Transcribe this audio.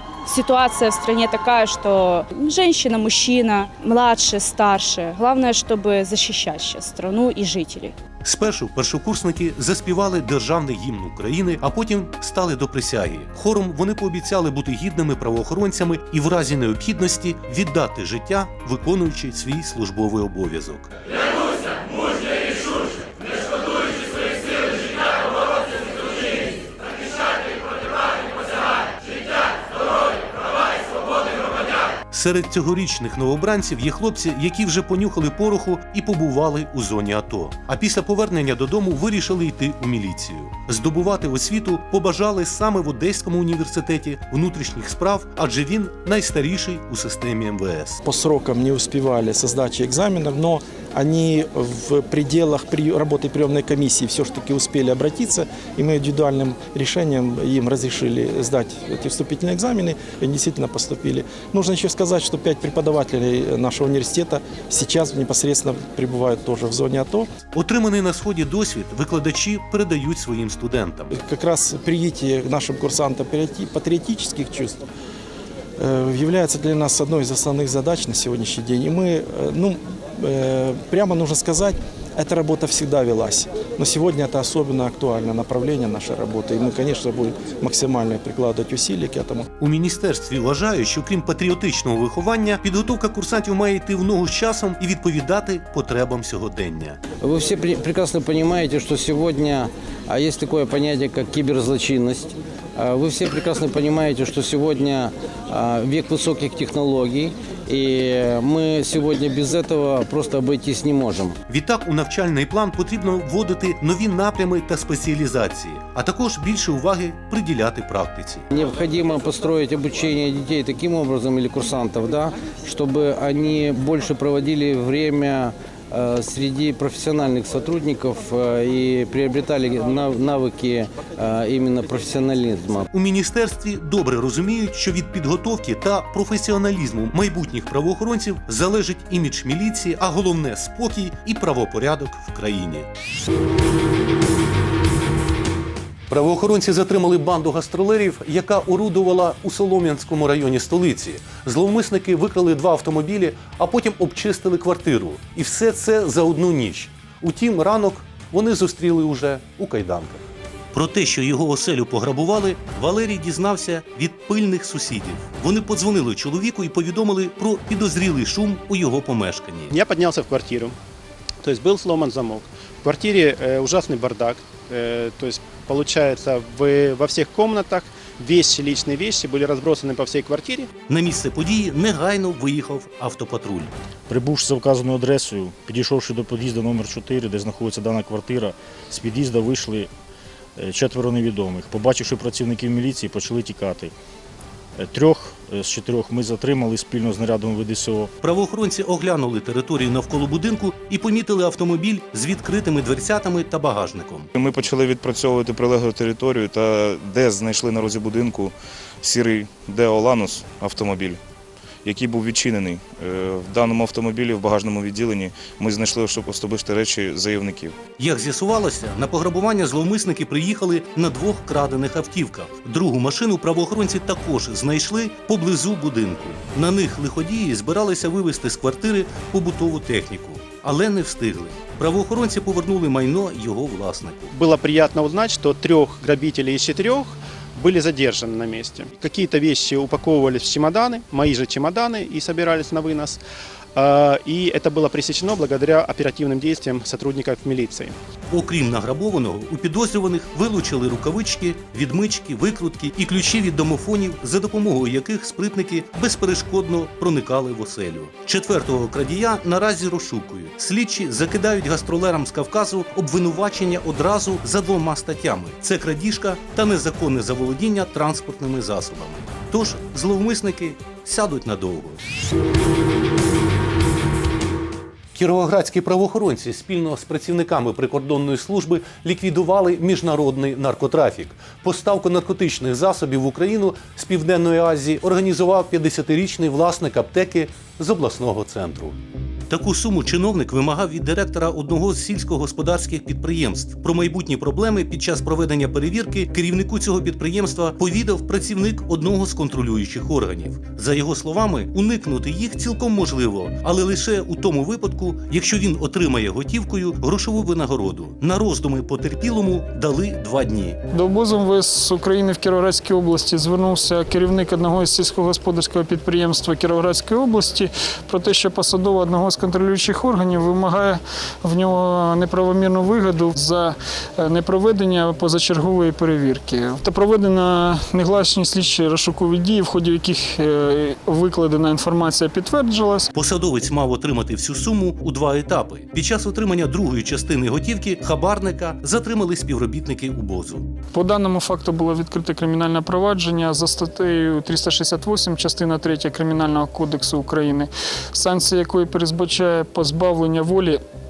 ситуация в стране такая, что женщина, мужчина, младше, старше. Главное, чтобы защищать сейчас страну и жителей. Спершу першокурсники заспівали державний гімн України, а потім стали до присяги. Хором вони пообіцяли бути гідними правоохоронцями і в разі необхідності віддати життя, виконуючи свій службовий обов'язок. Серед цьогорічних новобранців є хлопці, які вже понюхали пороху і побували у зоні АТО. А після повернення додому вирішили йти у міліцію. Здобувати освіту побажали саме в Одеському університеті внутрішніх справ, адже він найстаріший у системі МВС. по срокам не успівали создачі екзаменів, но они в пределах работы приемной комиссии все-таки успели обратиться, и мы индивидуальным решением им разрешили сдать эти вступительные экзамены, и они действительно поступили. Нужно еще сказать, что пять преподавателей нашего университета сейчас непосредственно пребывают тоже в зоне АТО. Отриманий на сході досвід викладачі передають своїм студентам. Как раз привитие нашим курсантам патриотических чувств э, является для нас одной из основных задач на сегодняшний день. И мы, э, ну, Э, прямо нужно сказать, эта работа всегда велась. Но сегодня это особенно актуальное направление нашей работы. И мы, конечно, будем максимально прикладывать усилия к этому. У міністерстві вважають, що крім патріотичного виховання, підготовка курсантів має йти в ногу з часом і відповідати потребам сьогодення. Ви всі прекрасно розумієте, що сьогодні є такое поняття, як кіберзлочинність. Вы все прекрасно понимаете, что сегодня век высоких технологий, і ми сьогодні без цього просто обійтись не можемо. Відтак у навчальний план потрібно вводити нові напрями та спеціалізації, а також більше уваги приділяти практиці. Необхідно построїти обучення дітей таким образом, або курсантів, да, щоб вони більше проводили час Э, среди профессиональных сотрудников э, и приобретали навыки э, именно профессионализма. У міністерстві добре розуміють, що від підготовки та професіоналізму майбутніх правоохоронців залежить імідж міліції, а головне спокій і правопорядок в країні. Правоохоронці затримали банду гастролерів, яка орудувала у Солом'янському районі столиці. Зловмисники викрали два автомобілі, а потім обчистили квартиру. І все це за одну ніч. Утім, ранок вони зустріли уже у кайданках. Про те, що його оселю пограбували, Валерій дізнався від пильних сусідів. Вони подзвонили чоловіку і повідомили про підозрілий шум у його помешканні. Я піднявся в квартиру, тобто був сломан замок. В квартирі е, ужасний бардак. Э, то есть получается в, во всех комнатах вещи, личные вещи були розбросані по всій квартирі. На місце події негайно виїхав автопатруль. Прибувши за вказаною адресою, підійшовши до під'їзду номер 4 де знаходиться дана квартира, з під'їзду вийшли е, четверо невідомих. Побачивши працівників міліції, почали тікати. Е, трьох з чотирьох ми затримали спільно з нарядом ВДСО. Правоохоронці оглянули територію навколо будинку і помітили автомобіль з відкритими дверцятами та багажником. Ми почали відпрацьовувати прилеглу територію та де знайшли на розі будинку сірий Део Ланус автомобіль, який був відчинений. Е, В даному автомобілі в багажному відділенні ми знайшли особисті речі заявників. Як з'ясувалося, на пограбування зловмисники приїхали на двох крадених автівках. Другу машину правоохоронці також знайшли поблизу будинку. На них лиходії збиралися вивезти з квартири побутову техніку, але не встигли. Правоохоронці повернули майно його власнику. Было приятно узнать, что трех грабителей из четырех были задержаны на месте. Какие-то вещи упаковывались в чемоданы, мои же чемоданы, и собирались на вынос. І це було пресечено благодаря оперативним діям сотрудників міліції. Окрім награбованого, у підозрюваних вилучили рукавички, відмички, викрутки і ключі від домофонів, за допомогою яких спритники безперешкодно проникали в оселю. Четвертого крадія наразі розшукують. Слідчі закидають гастролерам з Кавказу обвинувачення одразу за двома статтями: це крадіжка та незаконне заволодіння транспортними засобами. Тож зловмисники сядуть надовго. Кіровоградські правоохоронці спільно з працівниками прикордонної служби ліквідували міжнародний наркотрафік. Поставку наркотичних засобів в Україну з Південної Азії організував 50-річний власник аптеки з обласного центру. Таку суму чиновник вимагав від директора одного з сільськогосподарських підприємств. Про майбутні проблеми під час проведення перевірки керівнику цього підприємства повідав працівник одного з контролюючих органів. За його словами, уникнути їх цілком можливо, але лише у тому випадку, якщо він отримає готівкою грошову винагороду. На роздуми потерпілому дали два дні. До обозу МВС України в Кіровоградській області звернувся керівник одного із сільськогосподарського підприємства Кіровоградської області про те, що посадова одного з контролюючих органів вимагає в нього неправомірну вигоду за е, непроведення позачергової перевірки. Та проведено негласні слідчі розшукові дії, в ході яких е, викладена інформація підтверджилась. Посадовець мав отримати всю суму у два етапи. Під час отримання другої частини готівки хабарника затримали співробітники УБОЗу. По даному факту було відкрите кримінальне провадження за статтею 368, частина 3 Кримінального кодексу України, санкція якої передбачає позбавлення волі